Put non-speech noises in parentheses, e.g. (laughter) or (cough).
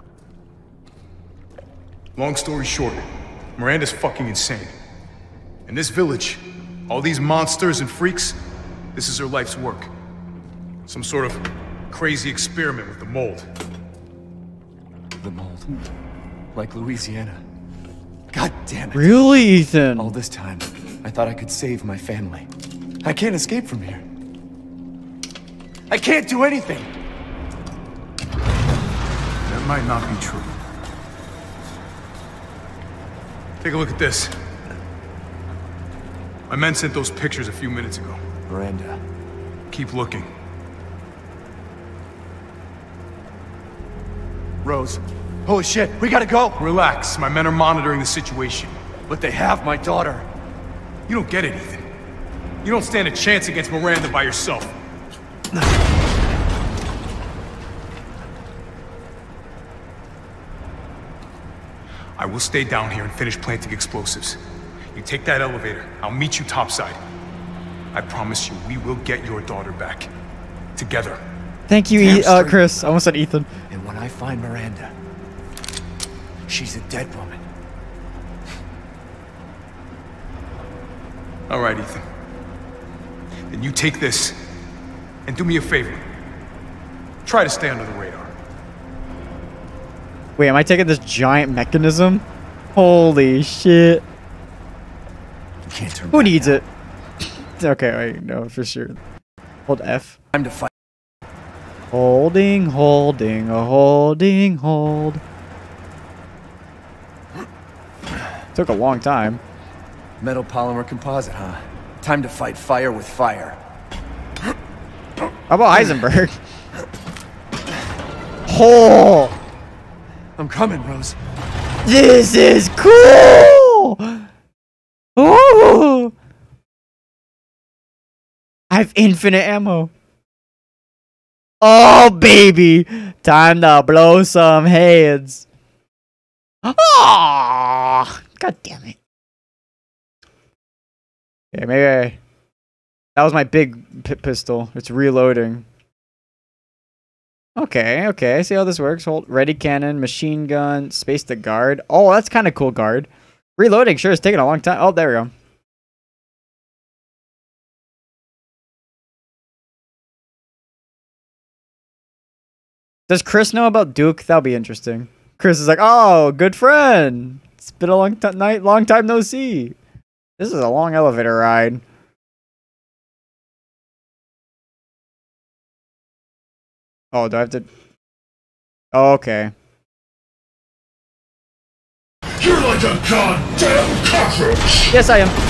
Long story short, Miranda's fucking insane. And this village, all these monsters and freaks, this is her life's work. Some sort of crazy experiment with the mold. The mold. Like Louisiana. God damn it. Really, Ethan? All this time, I thought I could save my family. I can't escape from here. I can't do anything. That might not be true. Take a look at this. My men sent those pictures a few minutes ago. Miranda. Keep looking. Rose. Holy shit, we gotta go! Relax, my men are monitoring the situation. But they have my daughter. You don't get it, Ethan. You don't stand a chance against Miranda by yourself. (laughs) I will stay down here and finish planting explosives. You take that elevator, I'll meet you topside. I promise you, we will get your daughter back. Together. Thank you, e- uh. Chris. I almost said Ethan. And when I find Miranda, she's a dead woman. All right, Ethan. Then you take this and do me a favor. Try to stay under the radar. Wait, am I taking this giant mechanism? Holy shit. Who needs now. it? (laughs) okay, wait, no, for sure. Hold F. Time to fight. Holding, holding, holding, hold. (sighs) Took a long time. Metal polymer composite, huh? Time to fight fire with fire. How about Heisenberg? (laughs) Oh, I'm coming, Rose. this is cool! Ooh! I have infinite ammo. Oh, baby! Time to blow some heads. Oh, God damn it. Yeah, maybe I... That was my big pistol. It's reloading. Okay, okay. I see how this works. Hold ready cannon, machine gun, space to guard. Oh, that's kind of cool guard. Reloading sure is taking a long time. Oh, there we go. Does Chris know about Duke? That'll be interesting. Chris is like, "Oh, good friend. It's been a long night, long time no see." This is a long elevator ride. Oh, do I have to? Oh, okay. You're like a goddamn cockroach. Yes, I am.